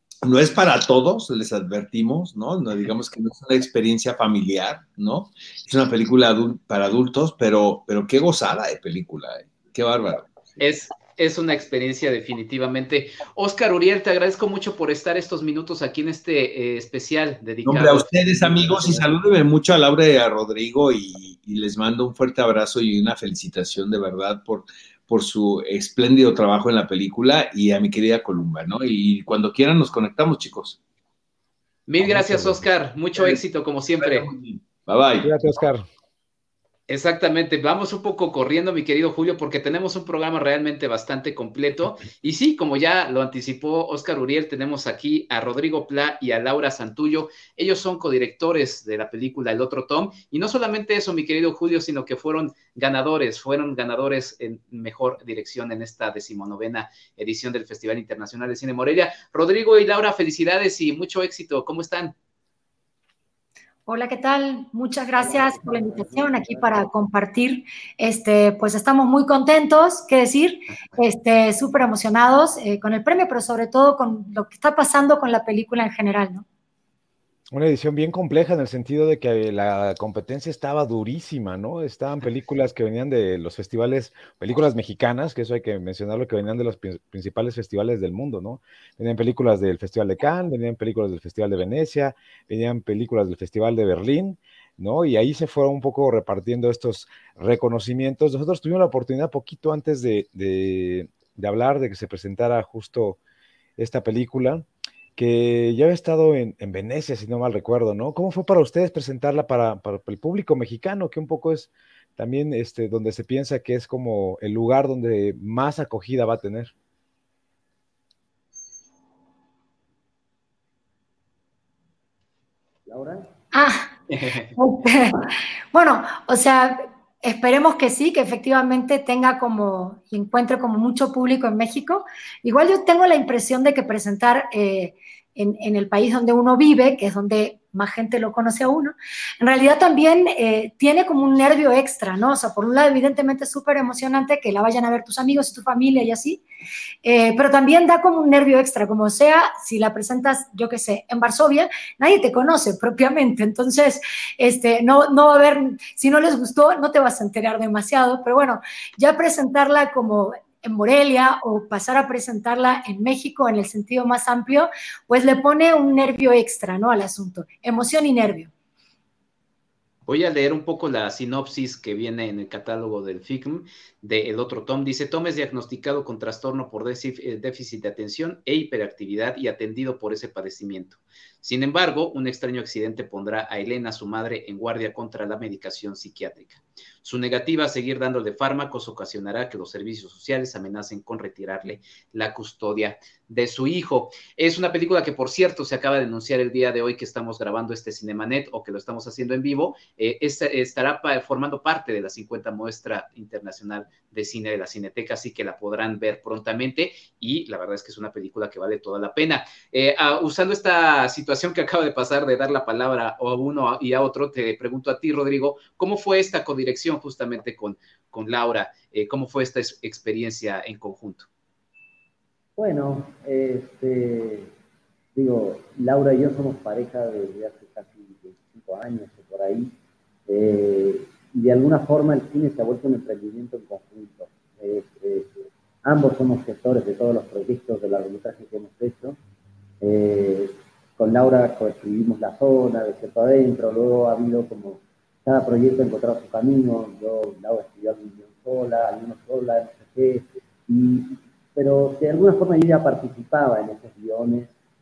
No es para todos, les advertimos, ¿no? no digamos que no es una experiencia familiar, ¿no? Es una película para adultos, pero, pero qué gozada de película, ¿eh? qué bárbaro. Es, es una experiencia definitivamente. Oscar Uriel, te agradezco mucho por estar estos minutos aquí en este eh, especial dedicado. a ustedes, amigos, y salúdenme mucho a Laura y a Rodrigo y, les mando un fuerte abrazo y una felicitación de verdad por, por su espléndido trabajo en la película y a mi querida Columba, ¿no? Y cuando quieran nos conectamos, chicos. Mil gracias, Oscar. Mucho éxito, como siempre. Bye bye. Cuídate, Oscar. Exactamente, vamos un poco corriendo, mi querido Julio, porque tenemos un programa realmente bastante completo. Y sí, como ya lo anticipó Oscar Uriel, tenemos aquí a Rodrigo Pla y a Laura Santullo. Ellos son codirectores de la película El Otro Tom. Y no solamente eso, mi querido Julio, sino que fueron ganadores, fueron ganadores en mejor dirección en esta decimonovena edición del Festival Internacional de Cine Morelia. Rodrigo y Laura, felicidades y mucho éxito. ¿Cómo están? Hola, ¿qué tal? Muchas gracias por la invitación aquí para compartir. Este, pues estamos muy contentos, qué decir, este, súper emocionados eh, con el premio, pero sobre todo con lo que está pasando con la película en general, ¿no? Una edición bien compleja en el sentido de que la competencia estaba durísima, ¿no? Estaban películas que venían de los festivales, películas mexicanas, que eso hay que mencionarlo, que venían de los principales festivales del mundo, ¿no? Venían películas del Festival de Cannes, venían películas del Festival de Venecia, venían películas del Festival de Berlín, ¿no? Y ahí se fueron un poco repartiendo estos reconocimientos. Nosotros tuvimos la oportunidad poquito antes de, de, de hablar, de que se presentara justo esta película que ya había estado en, Venecia, si no mal recuerdo, ¿no? ¿Cómo fue para ustedes presentarla para, el público mexicano, que un poco es también este, donde se piensa que es como el lugar donde más acogida va a tener? Laura. Ah, bueno, o sea, Esperemos que sí, que efectivamente tenga como encuentre como mucho público en México. Igual yo tengo la impresión de que presentar eh, en, el país donde uno vive, que es donde más gente lo conoce a uno, en realidad también eh, tiene como un nervio extra, ¿no? O sea, por un lado, evidentemente es súper emocionante que la vayan a ver tus amigos y tu familia y así, eh, pero también da como un nervio extra, como sea, si la presentas, yo qué sé, en Varsovia, nadie te conoce propiamente, entonces, este, no, no va a haber, si no les gustó, no te vas a enterar demasiado, pero bueno, ya presentarla como en Morelia o pasar a presentarla en México en el sentido más amplio, pues le pone un nervio extra, ¿no? Al asunto, emoción y nervio. Voy a leer un poco la sinopsis que viene en el catálogo del FICM de El Otro Tom. Dice, Tom es diagnosticado con trastorno por eh, déficit de atención e hiperactividad y atendido por ese padecimiento. Sin embargo, un extraño accidente pondrá a Elena, su madre, en guardia contra la medicación psiquiátrica. Su negativa a seguir dándole fármacos ocasionará que los servicios sociales amenacen con retirarle la custodia de su hijo. Es una película que, por cierto, se acaba de anunciar el día de hoy que estamos grabando este Cinemanet o que lo estamos haciendo en vivo. Eh, estará formando parte de la 50 muestra internacional de cine de la Cineteca, así que la podrán ver prontamente y la verdad es que es una película que vale toda la pena. Eh, ah, usando esta situación que acaba de pasar de dar la palabra a uno y a otro, te pregunto a ti, Rodrigo, ¿cómo fue esta codirección justamente con, con Laura? Eh, ¿Cómo fue esta experiencia en conjunto? Bueno, este, digo, Laura y yo somos pareja desde hace casi 25 años o por ahí. Eh, y de alguna forma el cine se ha vuelto un emprendimiento en conjunto. Este, ambos somos gestores de todos los proyectos de largometraje que hemos hecho. Eh, con Laura coescribimos La Zona, de cierto adentro, luego ha habido como cada proyecto ha encontrado su camino, yo, Laura escribió algún guion sola, algunos sola, no sé qué, y pero de alguna forma yo ya participaba en esos guiones,